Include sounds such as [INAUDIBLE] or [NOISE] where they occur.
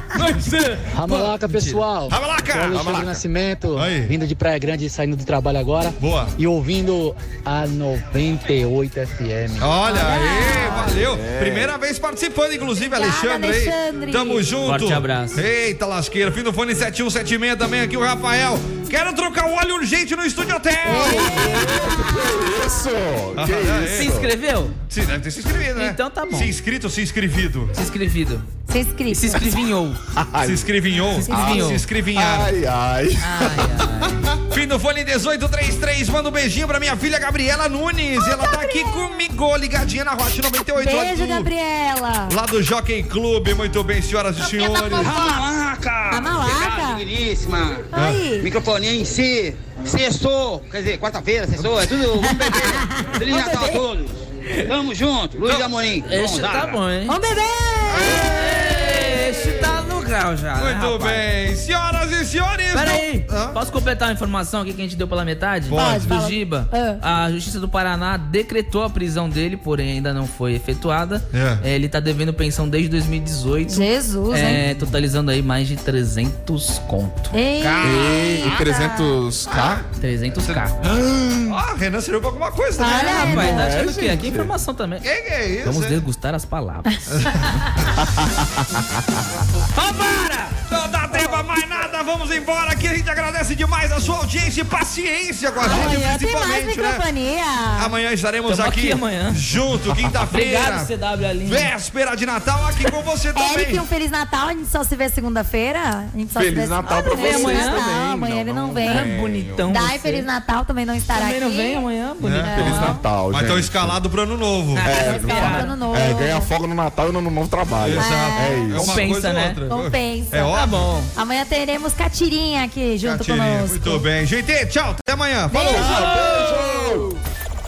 Ramalaca, pessoal. Ramalaca! Sou Alexandre Ramalaca. Nascimento, Aí. vindo de Praia Grande, saindo do trabalho agora. Boa. E ouvindo a 98 FM. Olha aí, valeu. É. Primeira vez participando, inclusive, Alexandre. aí. Alexandre. Tamo junto. Forte abraço. Eita, lasqueira. Fim do fone 7176 também aqui, o Rafael. Quero trocar o óleo urgente no estúdio hotel. Que isso? Que Ah, isso? Se inscreveu? Se, deve ter se inscrito, né? Então tá bom. Se inscrito ou se inscrevido? Se inscrevido. Se E inscreve. se inscrevinhou. Se inscrevinhou? Se inscrevinhou. Se inscrevinharam. Ai, ai. Fim do fone 1833. Manda um beijinho pra minha filha Gabriela Nunes. Ela tá aqui comigo, ligadinha na Rocha 98. lá Beijo, do- Gabriela. Lá do Jockey Clube. Muito bem, senhoras e tá senhores. A malaca. Digníssima. Aí. Microfonia em si. Sextou. Quer dizer, quarta-feira, sextou. É tudo. Vamos beber. Feliz Natal a todos. Tamo junto. Luiz Amorim. Esse tá Gonzaga. bom, hein? Vamos beber. Esse tá no grau já. né, Ah, Muito rapaz? bem, senhoras e senhores. Pera aí, não- Hã? posso completar uma informação aqui que a gente deu pela metade? Pode. Do Giba. Ah. A Justiça do Paraná decretou a prisão dele, porém ainda não foi efetuada. É. É, Ele tá devendo pensão desde Ah. 2018. Jesus, hein? é, totalizando aí mais de 300 conto. Ei. E, e 300k? 300k. Ah, Renan serviu pra alguma coisa, né? Olha, rapaz, tá achando é, o quê? Aqui gente. informação também. Que que é isso? Vamos hein? degustar as [LAUGHS] palavras. Então para! Não dá tempo a mais nada, vamos embora aqui. A gente agradece demais a sua audiência e paciência com a gente, Amanhã tem mais principalmente, né? microfonia. Ah, Amanhã estaremos Tamo aqui, aqui amanhã. junto, quinta-feira, Obrigado, CW Aline. véspera de Natal, aqui com você tá Eric, também. um Feliz Natal. A gente só se vê segunda-feira. A gente só Feliz se vê Natal pra Ah, Feliz vocês Natal. também. Amanhã Não, ele não, não vem. vem. Tá Bonitão. Dai, você. Feliz Natal também não estará Também não aqui. vem amanhã, bonitão. É. Feliz Natal, Mas gente. estão um escalado pro ano novo. É, Fala ano novo. É, ganha folga no Natal e no novo trabalho. É, uma isso. Compensa, coisa ou né? outra. Compensa. É Tá óbvio. bom. Amanhã teremos Catirinha aqui junto Catirinha. conosco. Muito bem, gente. Tchau, até amanhã. Falou!